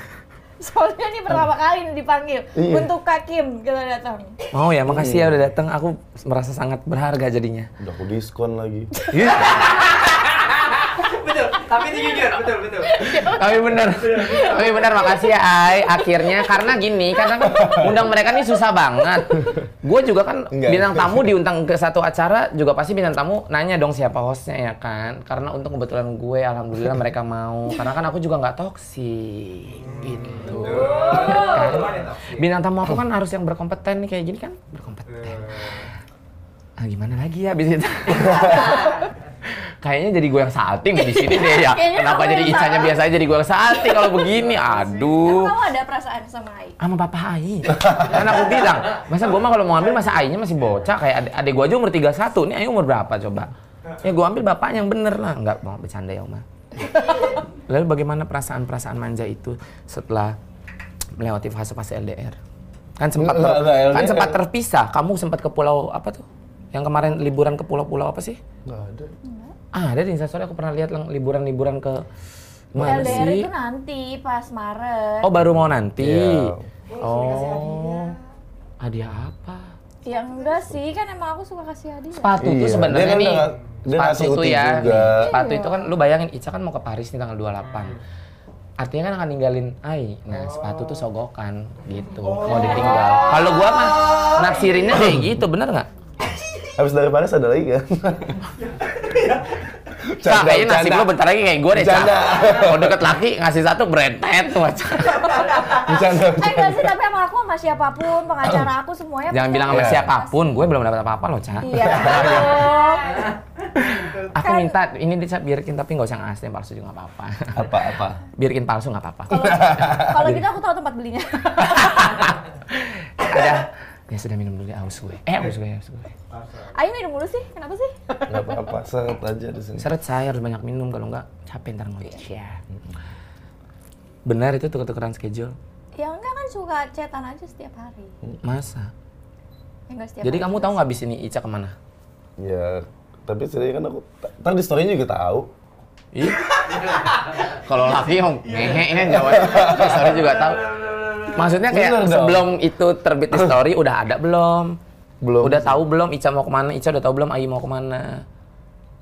Soalnya ini pertama kali nih dipanggil Iya. untuk Kakim kita datang. Mau ya, makasih ya udah datang. Aku merasa sangat berharga jadinya. Udah aku diskon lagi. Betul, tapi itu jujur, betul, betul. Tapi bener, tapi bener makasih ya Ai. Akhirnya karena gini, karena kan undang mereka ini susah banget. Gue juga kan Enggak. bintang tamu diundang ke satu acara juga pasti bintang tamu nanya dong siapa hostnya ya kan. Karena untuk kebetulan gue, alhamdulillah mereka mau. Karena kan aku juga nggak toksik gitu. Kan? Bintang tamu aku kan harus yang berkompeten nih kayak gini kan berkompeten. Ah, gimana lagi ya abis itu? Kayaknya jadi gue yang salting di sini deh ya. Kenapa jadi Icanya biasa aja jadi gue yang salting kalau begini? Aduh. Kamu ada perasaan sama Ai? Sama papa Ai. Kan aku bilang, masa gue mah kalau mau ambil masa Ainya masih bocah kayak adek, adek gue aja umur 31. Ini Ai umur berapa coba? Ya gue ambil bapaknya yang bener lah. Enggak, mau bercanda ya Oma. Lalu bagaimana perasaan-perasaan manja itu setelah melewati fase-fase LDR? Kan sempat ter- kan sempat terpisah. Kamu sempat ke pulau apa tuh? Yang kemarin liburan ke pulau-pulau apa sih? Enggak ada. Ah, ada di Instastory aku pernah lihat lang- liburan-liburan ke mana LDR sih? itu nanti pas Maret. Oh, baru mau nanti. Iya. Oh. Hadiah apa? Ya enggak sih, kan emang aku suka kasih hadiah. Sepatu tuh Iya, sebenarnya dia kan nih. dia sepatu ngasih tuh ya. juga. Sepatu Iya. itu kan lu bayangin Ica kan mau ke Paris nih tanggal 28. Artinya kan akan ninggalin Ai. Nah, sepatu tuh sogokan gitu. Mau ditinggal. Kalau gua mah naksirinnya kayak gitu, bener nggak? Habis dari Paris ada lagi kan? Cak, kayaknya nasib lu bentar lagi kayak gue deh, Cak. Bercanda. Kalau deket laki, ngasih satu berentet tuh, Cak. Bercanda. Eh enggak sih, tapi emang aku sama siapa pun, pengacara aku semuanya. Jangan bilang sama Iya. siapa pun, gue belum dapat apa-apa loh, Cak. Iya. Aku Kan- minta, ini dia Cak, biarkin tapi nggak usah ngasih yang palsu juga nggak apa-apa. Apa apa? Biarkin palsu nggak apa-apa. Kalau gitu aku tahu tempat belinya. Ada, ya sudah minum dulu ya, aus gue. Eh, aus gue, aus gue. Ayo minum dulu sih, kenapa sih? Enggak apa-apa, seret aja di sini. Seret saya harus banyak minum, kalau nggak capek ntar ngoceh. Benar itu tuker-tukeran schedule? Ya enggak kan suka chatan aja setiap hari. Masa? Ya enggak setiap Jadi hari. kamu tahu nggak abis ini Ica ke mana? Ya, tapi sebenarnya kan aku, ntar di story juga tahu. Ih. Kalau laki yang ngehe ya jawabnya. Story juga tahu. Maksudnya kayak Bener dong. sebelum itu terbit di story udah ada belum? Belum. Udah tahu belum Ica mau ke mana? Ica udah tahu belum Ai mau ke mana?